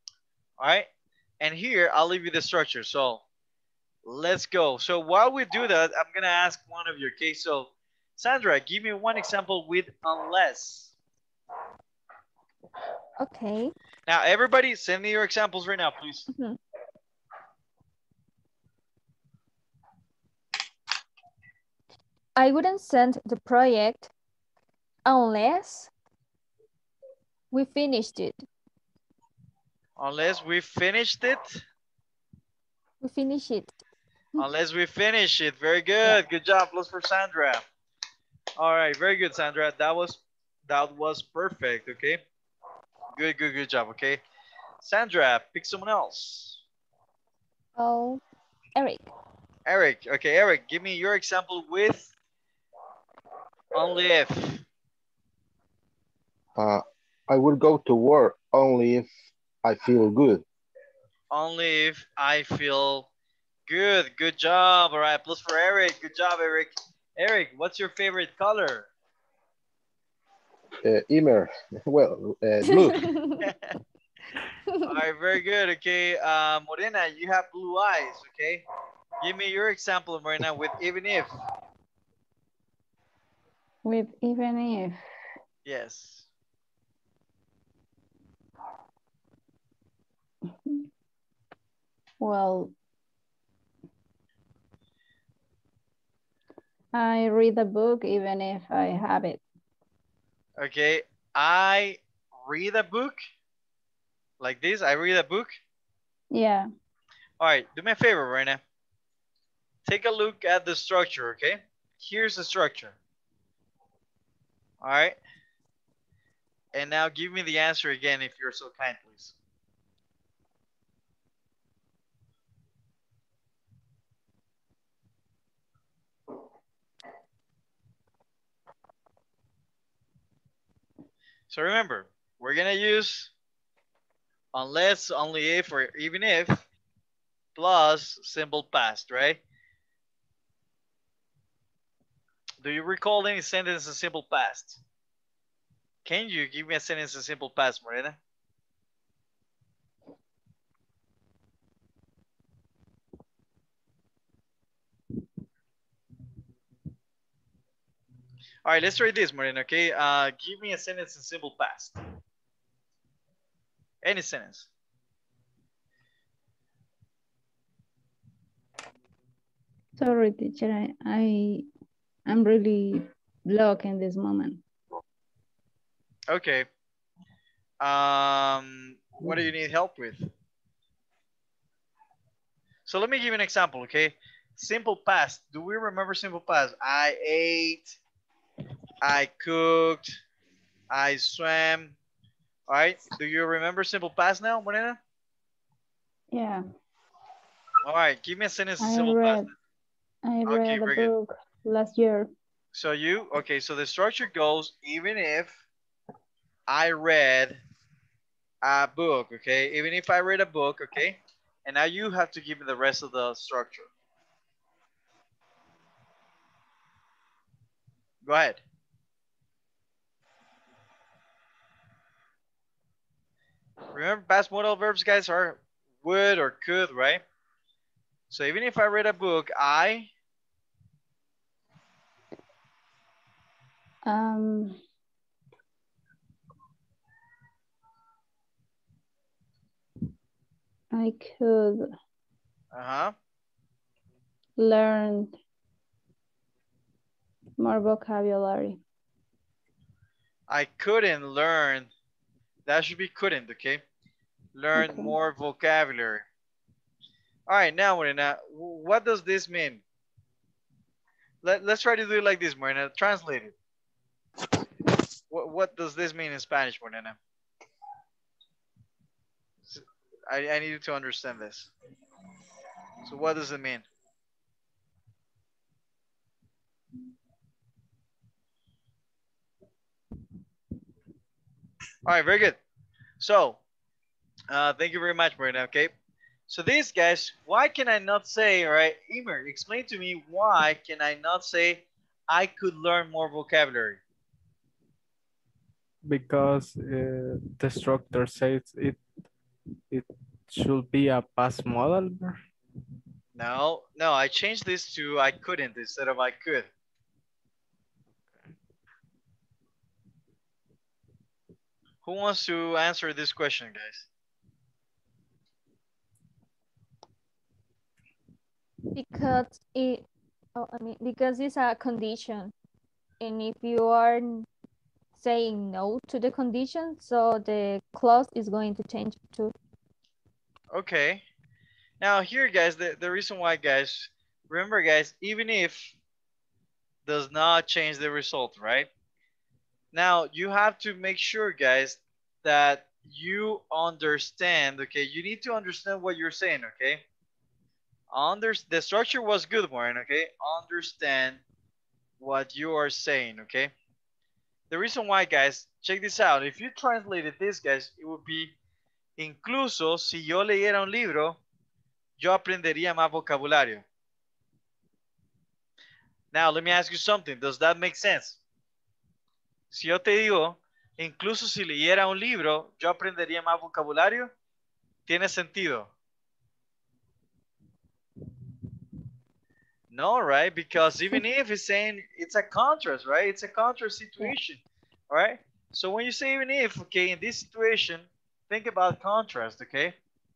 All right. And here I'll leave you the structure. So Let's go. So while we do that, I'm gonna ask one of your case. So Sandra, give me one example with unless. Okay. Now everybody send me your examples right now, please. Mhm. I wouldn't send the project unless we finished it. Unless we finished it. We finish it. Unless we finish it. Very good. Good job. Plus for Sandra. All right. Very good, Sandra. That was that was perfect. Okay. Good, good, good job. Okay. Sandra, pick someone else. Oh, Eric. Eric. Okay, Eric, give me your example with only if. Uh, I will go to work only if I feel good. Only if I feel good. Good job. All right. Plus for Eric. Good job, Eric. Eric, what's your favorite color? Uh, Emer, well, uh, blue. All right. Very good. Okay. Uh, Morena, you have blue eyes. Okay. Give me your example, Morena, with even if. With even if. Yes. Well, I read a book even if I have it. Okay. I read a book like this. I read a book. Yeah. All right, do me a favor, Rena. Take a look at the structure, okay? Here's the structure. All right. And now give me the answer again if you're so kind, please. So remember, we're gonna use unless, only if, or even if plus simple past, right? Do you recall any sentence in simple past? Can you give me a sentence in simple past, Morena? All right, let's try this, Marina, okay? Uh, give me a sentence in simple past. Any sentence. Sorry, teacher, I, I I'm really blocked in this moment. Okay. Um, what do you need help with? So let me give you an example, okay? Simple past. Do we remember simple past? I ate I cooked, I swam. All right. Do you remember simple past now, Morena? Yeah, All right. Give me a sentence I simple past. read. I Okay, read a very good. book last year. So you, okay, so the structure goes, even if I read a book, okay? Even if I read a book, okay? And now you have to give me the rest of the structure. Go ahead. Remember past modal verbs, guys, are would or could, right? So even if I read a book, I, Um, I could uh-huh, learn more vocabulary. I couldn't learn. That should be couldn't, okay? Learn Okay. more vocabulary. All right, now, Marina, what does this mean? Let, let's try to do it like this, Marina. Translate it. What, what does this mean in Spanish, Morena? I need you to understand this. So what does it mean? All right, very good. So, uh, thank you very much, Marina. Okay. So these guys, why can I not say, all right, Emer, explain to me why can I not say I could learn more vocabulary? Because uh, the structure says it it should be a past modal verb. No, no, I changed this to I couldn't instead of I could. Who wants to answer this question, guys? because it oh, I mean because it's a condition and if you are saying no to the condition so the clause is going to change too Okay. Now here, guys, the, the reason why, guys, remember, guys, even if does not change the result, right? Now you have to make sure, guys, that you understand, okay? You need to understand what you're saying, okay? Under the structure was good, Warren, okay? Understand what you are saying, okay? The reason why, guys, check this out. If you translated this, guys, it would be Incluso si yo leyera un libro, yo aprendería más vocabulario. Now, let me ask you something. Does that make sense? Si yo te digo, incluso si leyera un libro, yo aprendería más vocabulario, ¿tiene sentido? No, right? Because even if it's saying it's a contrast, right? It's a contrast situation, right? So when you say even if, okay, in this situation, think about contrast, okay?